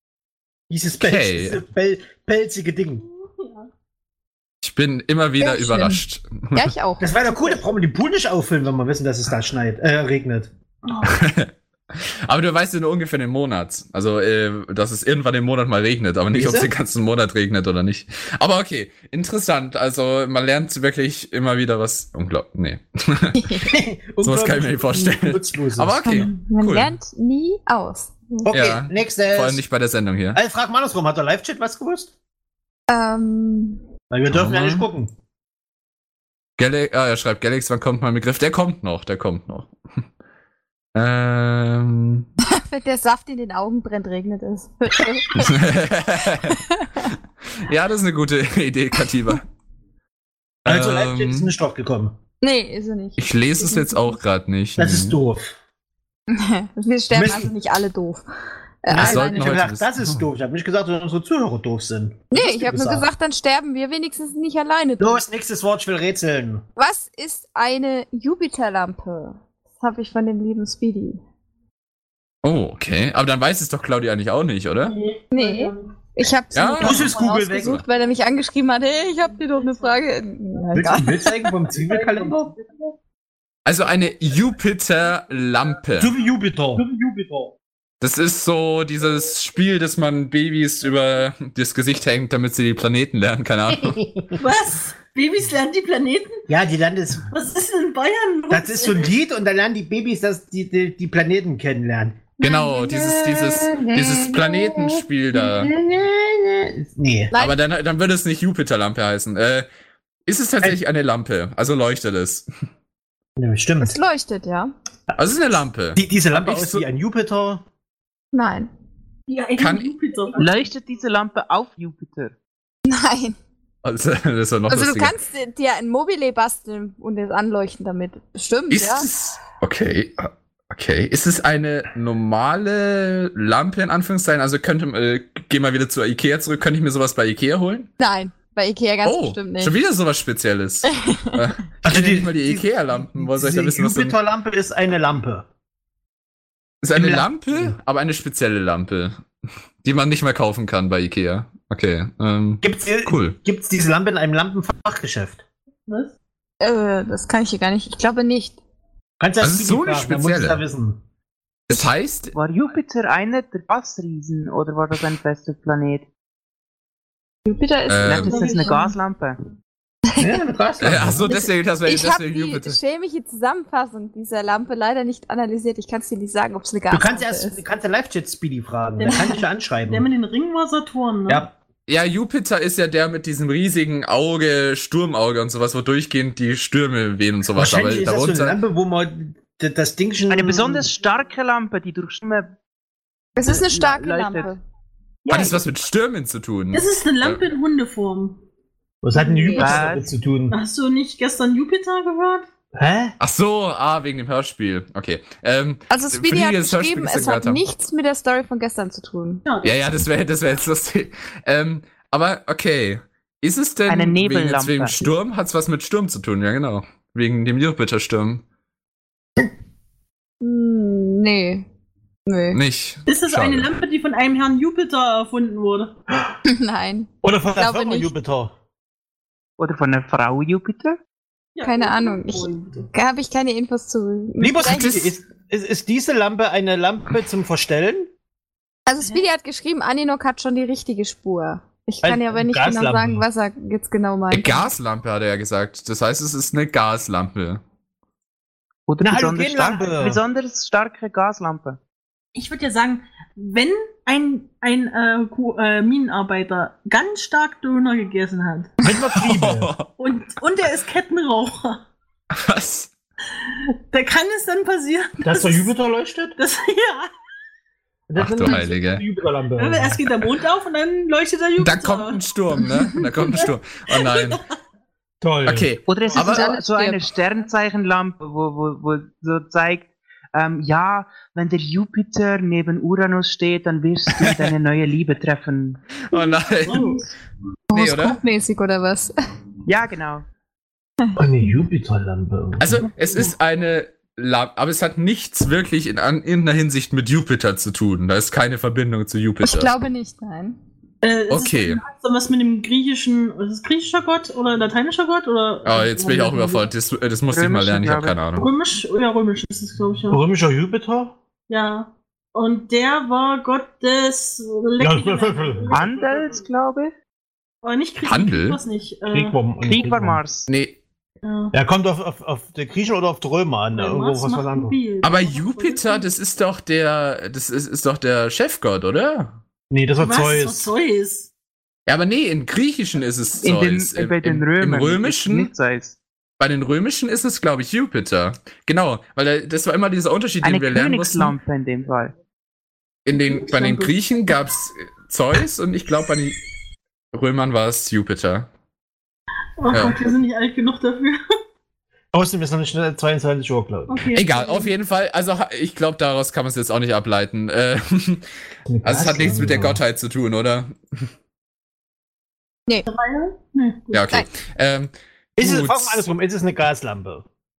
Dieses Pelz, Okay. dieses pel pelzige Ding. Ich bin immer wieder Sehr schön. überrascht. Ja, ich auch. Das war doch cool, da brauchen wir den Pool nicht auffüllen, wenn wir wissen, dass es da schneit, äh, regnet. Oh, Aber du weißt ja nur ungefähr den Monat. Also, äh, dass es irgendwann im Monat mal regnet, aber nicht, ob es Siehste? den ganzen Monat regnet oder nicht. Aber okay, interessant. Also, man lernt wirklich immer wieder was. Unglaublich. Nee. Sowas kann ich mir nicht vorstellen. Um Nutzloses. Aber okay. Man Cool. lernt nie aus. okay, Ja. nächstes. Äh, Vor allem nicht bei der Sendung hier. Also frag mal andersrum, hat der Live-Chat was gewusst? Ähm, Weil wir Schau dürfen ja mal. nicht gucken. Galax, ah, er schreibt Galax, wann kommt mein Begriff? Der kommt noch, der kommt noch. ähm. wenn der Saft in den Augen brennt, regnet es. ja, das ist eine gute Idee, Kativa. Also Ähm, Live-Chat ist nicht drauf gekommen. nee, ist er nicht. Ich lese es jetzt auch gerade nicht. Das ist doof. Wir sterben Mist. also nicht alle doof. Äh, Das alleine- sollten ich habe heute gesagt, wissen. das ist doof. Ich habe nicht gesagt, dass unsere Zuhörer doof sind. nee, Das hast ich du habe nur gesagt, dann sterben wir wenigstens nicht alleine. doof. Los, nächstes Wort, ich will rätseln. Was ist eine Jupiterlampe? Das habe ich von dem lieben Speedy. Oh, okay. Aber dann weiß es doch Claudia nicht auch nicht, oder? Nee, ich habe Ja, das ist Google weg. gesucht, weil er mich angeschrieben hat. Hey, ich habe dir doch eine Frage. Ja, Willst egal. du ein Bild zeigen vom Zwiebelkalender? Also eine Jupiter-Lampe. So wie Jupiter. Das ist so dieses Spiel, dass man Babys über das Gesicht hängt, damit sie die Planeten lernen, keine Ahnung. Was? Babys lernen die Planeten? Ja, die Land ist. Was ist denn in Bayern? los? Das ist so ein Lied und da lernen die Babys, dass die, die, die Planeten kennenlernen. Genau, dieses, dieses, dieses Planetenspiel da. Nein. Nee. Aber dann, dann würde es nicht Jupiterlampe heißen. Äh, ist es tatsächlich eine Lampe? Also leuchtet es. nee Es stimmt. leuchtet, ja. Also es ist eine Lampe. Die, diese Lampe Hab ich aus so- wie ein Jupiter. Nein. Ja, ey, Kann- Jupiter. Leuchtet diese Lampe auf Jupiter? Nein. Also, das ist doch noch Also du lustiger. kannst dir- dir ein Mobile basteln und es anleuchten damit. Stimmt, Ist ja. es. Okay. ah, Okay. Ist es eine normale Lampe in Anführungszeichen? Also könnte äh, geh mal wieder zu IKEA zurück, könnte ich mir sowas bei IKEA holen? Nein. Bei Ikea ganz oh, bestimmt nicht. schon wieder sowas Spezielles. Äh, ich Also kenne die- nicht mal die die- Ikea-Lampen. Woher soll ich da Diese wissen, was denn... Jupiterlampe ist eine Lampe. Ist eine Im La- Lampe, aber eine spezielle Lampe, die man nicht mehr kaufen kann bei Ikea. Okay, ähm, Gibt's, äh, cool. gibt's diese Lampe in einem Lampenfachgeschäft? Was? Äh, das kann ich hier gar nicht. Ich glaube nicht. Kannst du Das ist Sigi so eine fragen, dann muss spezielle. ich da wissen. Das heißt, War Jupiter einer der Gasriesen oder war das ein fester Planet? Jupiter ist. Ähm, Vielleicht ist das eine Gaslampe. Ja, eine Gaslampe. äh, ach so, deswegen, das wäre ich habe deswegen die Jupiter. schämige Zusammenfassung dieser Lampe leider nicht analysiert. Ich kann es dir nicht sagen, ob es eine Du Gaslampe kannst erst, du ist. kannst ja Live-Chat Speedy fragen. Der- Der kann dich ja Der mit anschreiben. den Ringen war Saturn, ne? Ja, Ja, Jupiter ist ja der mit diesem riesigen Auge, Sturmauge und sowas, wo durchgehend die Stürme wehen und sowas. Aber wahrscheinlich ist das so eine darunter. Lampe, wo man d- das Ding schon. Eine besonders starke Lampe, die durch Stimme. Es ist eine Le- starke leuchtet. Lampe. Hat es was mit Stürmen zu tun? Äh, Das ist eine Lampe in Hundeform. Was hat denn Jupiter damit Was? zu tun? Hast du nicht gestern Jupiter gehört? Hä? Ach so, ah, wegen dem Hörspiel. Okay. Ähm, Also Speedy hat Fliegendes Hörspiel, geschrieben, das wir es gehört hat haben. nichts mit der Story von gestern zu tun. ja, ja, das wäre das wär jetzt lustig. Ähm, aber okay. Ist es denn Eine wegen, jetzt Nebellampe. wegen Sturm? Hat es was mit Sturm zu tun? Ja, genau. Wegen dem Jupiter-Sturm. Hm, nee. Nee. Nicht. Ist das Schade. eine Lampe, die von einem Herrn Jupiter erfunden wurde? Nein. Oder von der Glaube Firma nicht. Jupiter. Oder von einer Frau Jupiter? Ja, Keine Jupiter. Ahnung, ich- Da habe ich keine Infos zu. Lieber Vielleicht- Speedy, ist, ist, ist diese Lampe eine Lampe zum Verstellen? Also Speedy hat geschrieben, Aninok hat schon die richtige Spur. Ich kann Ein- ja aber nicht genau Gaslampe. sagen, was er jetzt genau Eine meint. Gaslampe, hat er ja gesagt. Das heißt, es ist eine Gaslampe. Oder Eine besonders, stark, Halogenlampe. besonders starke Gaslampe. Ich würde ja sagen, wenn ein, ein äh, Ku- äh, Minenarbeiter ganz stark Döner gegessen hat Mit einer Triebe. und, und er ist Kettenraucher, was? da kann es dann passieren, Dass der Jupiter leuchtet? dass ja, Das Ach ist du eine Heilige. Jupiterlampe. erst geht der Mond auf und dann leuchtet der Jupiter. Da Oh. kommt ein Sturm, ne? Da kommt ein Sturm. Oh nein. Toll. Okay. Oder es Aber- ist so, Alles so eine stirbt. Sternzeichenlampe, wo, wo, wo so zeigt, ähm, ja, wenn der Jupiter neben Uranus steht, dann wirst du deine neue Liebe treffen. Oh nein. Nee, oder? Horoskopmäßig oder was? Ja, genau. Eine Jupiterlampe. Also, es ist eine Lampe, aber es hat nichts wirklich in an- irgendeiner Hinsicht mit Jupiter zu tun. Da ist keine Verbindung zu Jupiter. Ich glaube nicht, nein. Äh, es Okay. Ist, hat's dann was mit dem griechischen, ist es griechischer Gott oder lateinischer Gott? Oder, Oh, jetzt bin ich auch überfordert. Das, äh, das musste ich mal Römische, lernen. Ich habe glaube ich. keine Ahnung. Römisch, ja, römisch ist es, glaube ich, ja. Römischer Jupiter? ja. Und der war Gott des Leck- Handels, glaube ich. Aber nicht Krieg. Handel? Was nicht. Äh, Krieg war, Krieg war Mars. Nee, ja. Er kommt auf, auf, auf der Griechen oder auf die Römer an. Ja, Irgendwo Mars was, was macht anderes. mobil. aber Mars macht Jupiter, mobil. das ist doch der, das ist, ist doch der Chefgott, oder? Nee, das war was Zeus. Zeus. Zeus. Ja, aber nee, im Griechischen ist es In den, Zeus. Im, bei den im, Römern. Im Römischen, Nicht Zeus. bei den Römischen ist es, glaube ich, Jupiter. Genau, weil da- das war immer dieser Unterschied, den Eine wir lernen mussten. Königslampe in dem Fall. In den, bei den Griechen gab es Zeus und ich glaube, bei den Römern war es Jupiter. Oh Ja. Gott, wir sind nicht alt genug dafür. Außerdem ist noch nicht schnell 22 Uhr, glaube Okay. Egal, auf jeden Fall. Also ha- ich glaube, daraus kann man es jetzt auch nicht ableiten. Äh, ich. also es hat nichts Oh. mit der Gottheit zu tun, oder? Nee, gut. Ja, okay. Nein. Ähm, Ist es, Gut. frag mal andersrum, ist es eine Gaslampe?